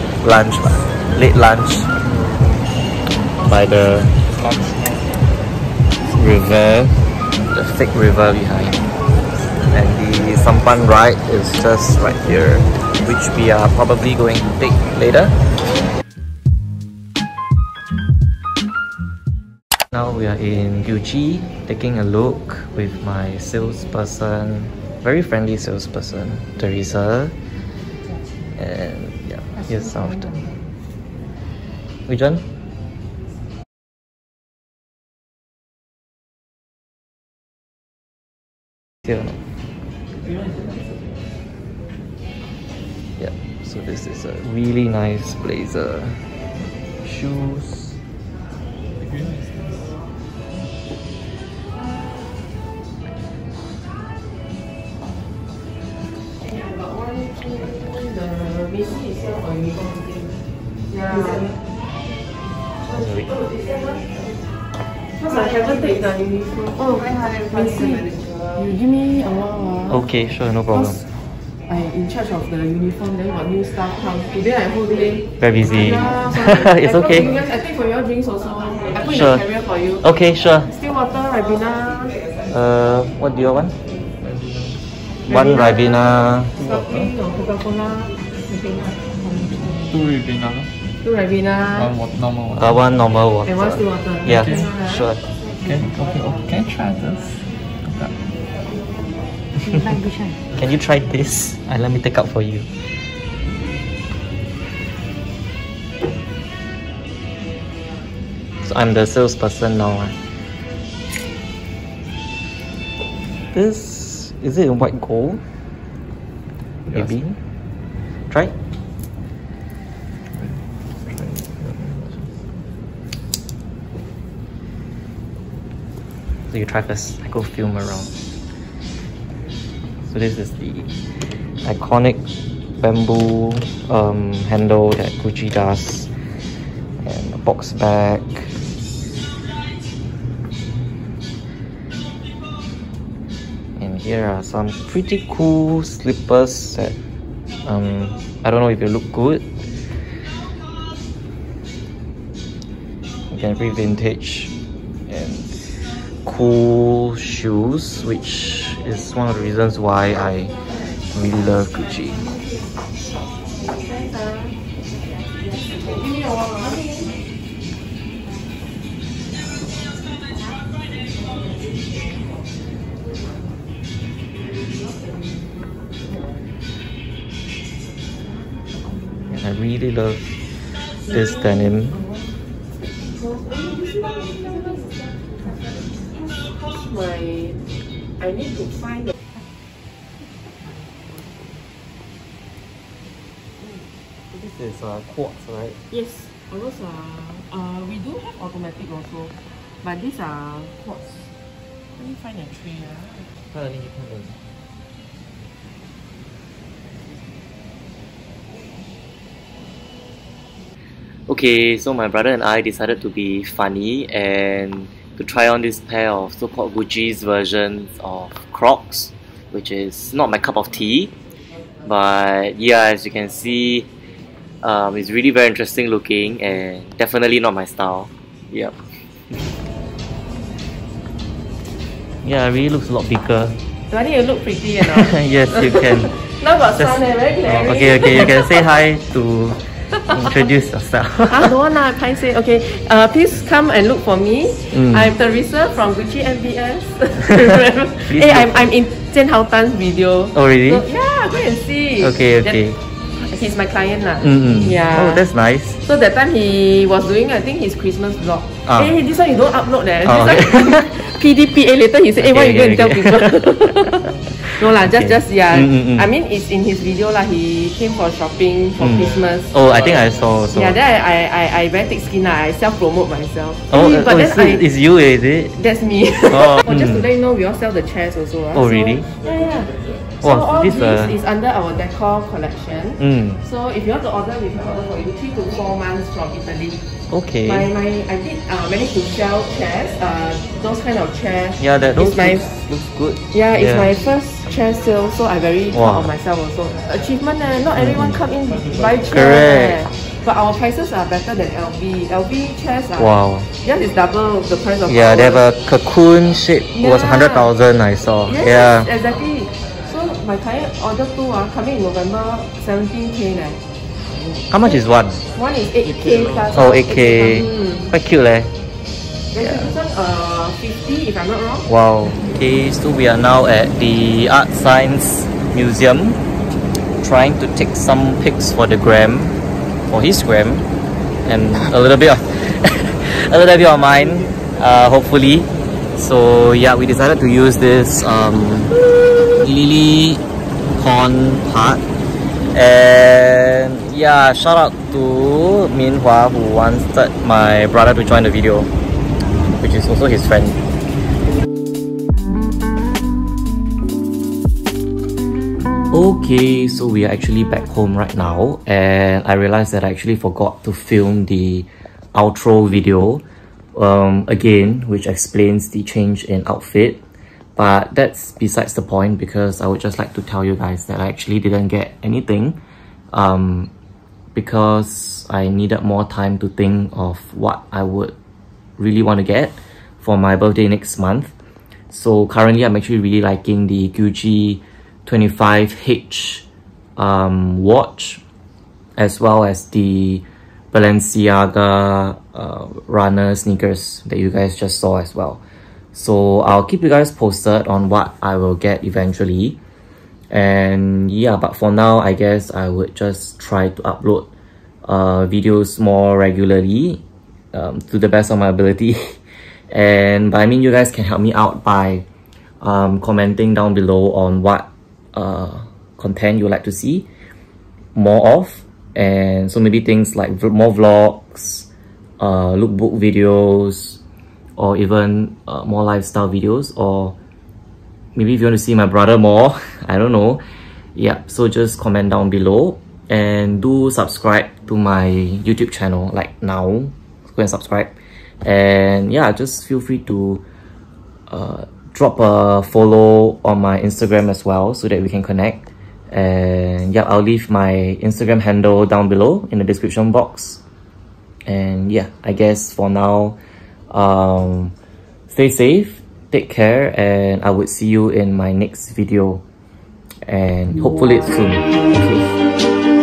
Lunch late lunch by the river the thick river behind. And the sampan ride is just right here which we are probably going to take later. Now we are in Gucci taking a look with my salesperson very friendly salesperson Teresa and yeah here's some of them which one? Here. Yeah, so this is a really nice blazer. Shoes. Sorry. Because I haven't taken the uniform. Oh, Macy, you give me a while. ah. Okay, sure, no problem. Because I in charge of the uniform, then got new staff come. Today I whole day. Very busy. Yeah, so it's I okay. you guys- I take for your drinks also. I put Sure. in the carrier for you. Okay, sure. Still water, Ribena. Uh, what do you want? One Ribena. Sparkling or Coca-Cola. Two Ribena, Two Ribena. one wa- normal one. Uh, one normal water. And one still water. Yeah, Okay. Sure. Okay, okay, oh, can I try this? Can you try this? And let me take out for you. So I'm the salesperson now. ah. This is it in white gold? Yes. Maybe. Try. So you try first. I go film around. So this is the iconic bamboo um, handle that Gucci does, and a box bag. Here are some pretty cool slippers that um, I don't know if they look good. Again, very vintage and cool shoes, which is one of the reasons why I really love Gucci. I really love this denim. My, I need to find This is uh, quartz, right? Yes, those are, uh, we do have automatic also, but these are quartz. Let me find a tree. ah. Okay, so my brother and I decided to be funny and to try on this pair of so-called Gucci's versions of Crocs, which is not my cup of tea. But yeah, as you can see, um, it's really very interesting looking and definitely not my style. Yep. yeah, it really looks a lot bigger. Do I need to look pretty or not? yes, you can. now got sun eh, very glaring. Okay, okay, you can say hi to introduce yourself. Ah, don't want Pai say. Okay, uh, please come and look for me. Mm. I'm Teresa from Gucci MBS. Hey. I'm, I'm in Jian Hao Tan's video. oh, really? So, yeah, go and see. Okay, That- okay. He's my client lah. Mm-mm. Yeah. Oh, that's nice. So that time he was doing, I think his Christmas vlog. Ah. Hey, this one you don't upload eh. Oh, this one PDPA later he said, hey, why Okay, you go and okay, tell people? No lah, just Okay. just yeah. Mm, mm, mm. I mean it's in his video lah. He came for shopping for Mm. Christmas. Oh, I think I saw. So. Yeah, then I, I, I, very thick skin lah. I self promote myself. Oh, Eh, uh, but oh then it's, I, it's you, is it? that's me. Oh, oh, just to let you know, we all sell the chairs also. ah. Oh, So, really? Yeah, yeah. So Wow, all this, this, uh, is under our decor collection. Mm. So if you want to order, we can order for you three to four months from Italy. Okay. My, my I did uh, manage to sell chairs, uh, those kind of chairs. yeah, that It's looks, my looks, looks good. yeah, it's my first chair sale, so I very Wow. proud of myself also. Achievement, eh, not everyone come in buy chair. Correct. eh. But our prices are better than LV. LV chairs are Wow. Theirs is double the price of Yeah, they have a cocoon shape. It was 100,000 I saw. Yes, Yeah. exactly. So my client order two are coming in November 17k leh. How much is one? One is 8k plus. Oh, 8k. Mm. Quite cute leh. Then this one uh 50 if I'm not wrong. Wow. Okay, so we are now at the Art Science Museum trying to take some pics for the gram, for his gram, and a little bit of a little bit of mine, uh, hopefully. So yeah, we decided to use this um, lily pond part. And yeah, shout out to Min Hua who wanted my brother to join the video, which is also his friend. Okay, so we are actually back home right now and I realized that I actually forgot to film the outro video um, again, which explains the change in outfit. But that's besides the point because I would just like to tell you guys that I actually didn't get anything um, because I needed more time to think of what I would really want to get for my birthday next month. So currently I'm actually really liking the Gucci 25H um, watch as well as the Balenciaga uh, runner sneakers that you guys just saw as well. So I'll keep you guys posted on what I will get eventually. And yeah, but for now, I guess I would just try to upload uh, videos more regularly um, to the best of my ability. and but I mean, you guys can help me out by um, commenting down below on what uh, content you'd like to see more of. And so maybe things like more vlogs, uh, lookbook videos, or even uh, more lifestyle videos, or maybe if you want to see my brother more, I don't know. Yeah, so just comment down below and do subscribe to my YouTube channel like now. Go and subscribe. And yeah, just feel free to uh, drop a follow on my Instagram as well so that we can connect. And yeah, I'll leave my Instagram handle down below in the description box. And yeah, I guess for now, um, stay safe, take care, and I would see you in my next video. And hopefully it's soon. Okay